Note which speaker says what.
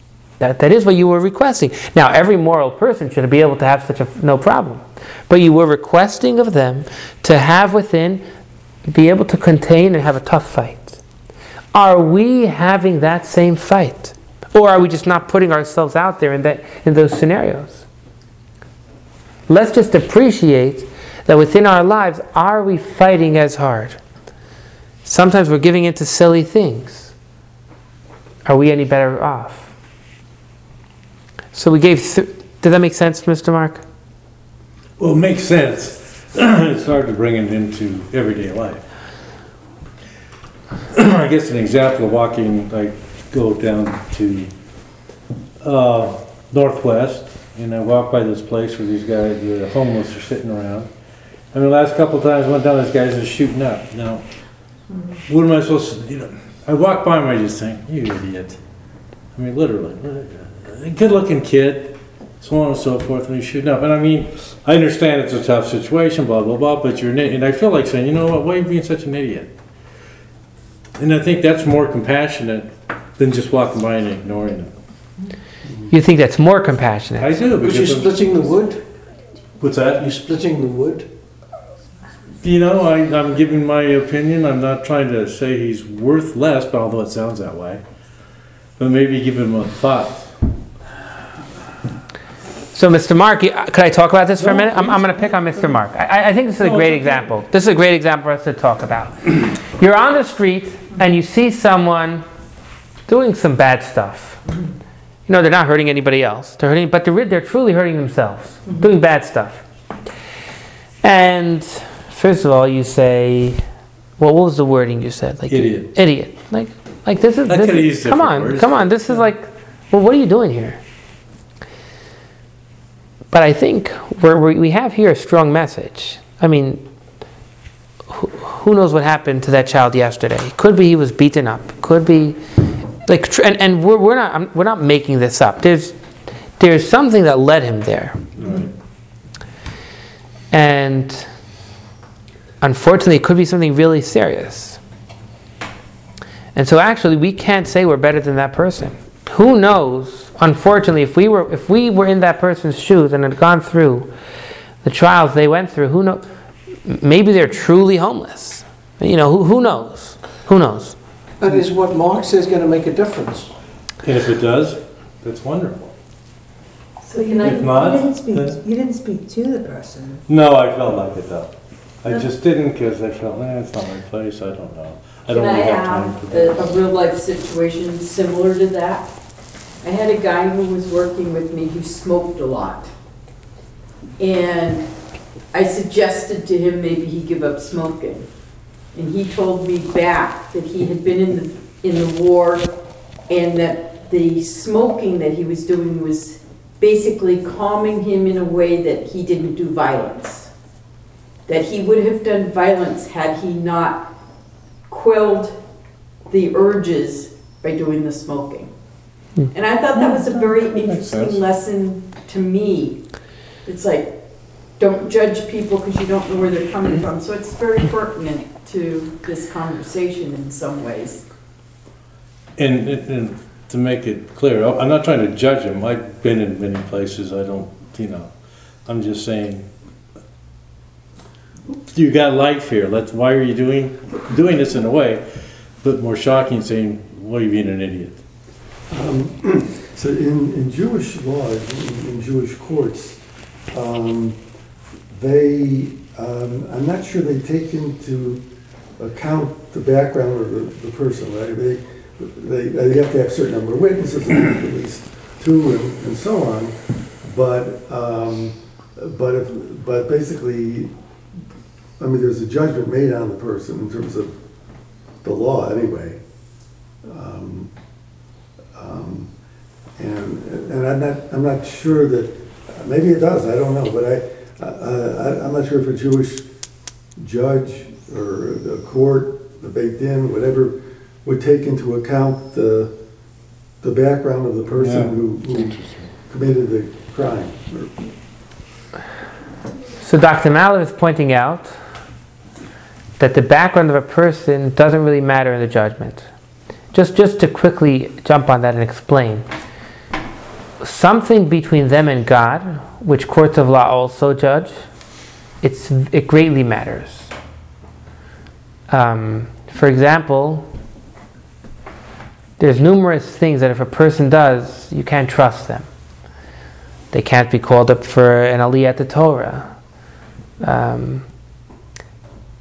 Speaker 1: That, that is what you were requesting. Now, every moral person should be able to have such a no problem. But you were requesting of them to have within, be able to contain and have a tough fight. Are we having that same fight? Or are we just not putting ourselves out there in, that, in those scenarios? Let's just appreciate that within our lives, are we fighting as hard? Sometimes we're giving into silly things. Are we any better off? So we gave. Th- did that make sense, Mr. Mark?
Speaker 2: Well, it makes sense. it's hard to bring it into everyday life. I guess an example of walking, I go down to uh, Northwest, and I walk by this place where these guys, the homeless, are sitting around. And the last couple of times I went down, these guys are shooting up. Now, what am I supposed to, you know, I walk by them, I just think, you idiot. I mean, literally, a good-looking kid, so on and so forth, and he's shooting up. And I mean, I understand it's a tough situation, blah, blah, blah, but you're an idiot. And I feel like saying, you know what, why are you being such an idiot? And I think that's more compassionate than just walking by and ignoring it.
Speaker 1: You think that's more compassionate?
Speaker 2: I do,
Speaker 3: Because you're
Speaker 2: because, I'm-
Speaker 3: splitting the wood,
Speaker 2: what's that?
Speaker 3: you're splitting the wood.
Speaker 2: You know, I, I'm giving my opinion. I'm not trying to say he's worth less, but although it sounds that way. But maybe give him a thought.
Speaker 1: So, Mr. Mark, you- uh, could I talk about this for a minute? I'm, I'm going to pick on Mr. Mark. I, I think this is a
Speaker 2: No,
Speaker 1: great
Speaker 2: okay.
Speaker 1: example. This is a great example for us to talk about. You're on the street and you see someone doing some bad stuff. You know, they're not hurting anybody else. They're hurting, but they're, re- they're truly hurting themselves, doing bad stuff. And first of all, you say, well, what was the wording you said? Like
Speaker 2: Idiot.
Speaker 1: Idiot. Like, like this is. This is- come on,
Speaker 2: words.
Speaker 1: come on. This is like, well, what are you doing here? But I think we're, we we have here a strong message. I mean, who, who knows what happened to that child yesterday? Could be he was beaten up. Could be, like, and, and we're, we're not I'm- we're not making this up. There's there's something that led him there, Right. and unfortunately, it could be something really serious. And so, actually, we can't say we're better than that person. Who knows? Unfortunately, if we were if we were in that person's shoes and had gone through the trials they went through, who knows? Maybe they're truly homeless. You know, who, who knows? Who knows?
Speaker 3: But is what Mark says going to make a difference?
Speaker 2: And if it does, that's wonderful.
Speaker 4: So you
Speaker 2: If
Speaker 4: didn't,
Speaker 2: not,
Speaker 4: you didn't speak,
Speaker 2: then-
Speaker 4: you didn't speak to the person.
Speaker 2: No, I felt like it though. I just didn't because I felt, eh, it's not my place, I don't know. I don't
Speaker 5: Can I
Speaker 2: really have time
Speaker 5: have
Speaker 2: for
Speaker 5: a,
Speaker 2: that.
Speaker 5: a real life situation similar to that? I had a guy who was working with me who smoked a lot. And I suggested to him maybe he give up smoking. And he told me back that he had been in the, in the war and that the smoking that he was doing was basically calming him in a way that he didn't do violence. That he would have done violence had he not quelled the urges by doing the smoking. Hmm. And I thought that was a very
Speaker 2: makes sense.
Speaker 5: interesting lesson to me. It's like, don't judge people because you don't know where they're coming from. So it's very pertinent to this conversation in some ways.
Speaker 2: And, and and to make it clear, I'm not trying to judge him. I've been in many places, I don't, you know, I'm just saying, you got life here, let's, why are you doing, doing this in a way? But more shocking saying, why are you being an idiot?
Speaker 6: Um, So in, in Jewish law, in in Jewish courts, um, they, um, I'm not sure they take into account the background of the, the person, right? They, they, they have to have a certain number of witnesses, at least two, and, and so on. But, um, but if, but basically, I mean, there's a judgment made on the person in terms of the law anyway. Um, um, And, and I'm not, I'm not sure that, maybe it does, I don't know, but I, I, I'm not sure if a Jewish judge or a court, the Beit Din, whatever, would take into account the, the background of the
Speaker 2: Yeah.
Speaker 6: person who, who committed the crime.
Speaker 1: So Dr. Malov is pointing out that the background of a person doesn't really matter in the judgment. Just, just to quickly jump on that and explain. Something between them and God, which courts of law also judge, it's, it greatly matters. Um, for example, there's numerous things that if a person does, you can't trust them. They can't be called up for an aliyah to Torah. Um,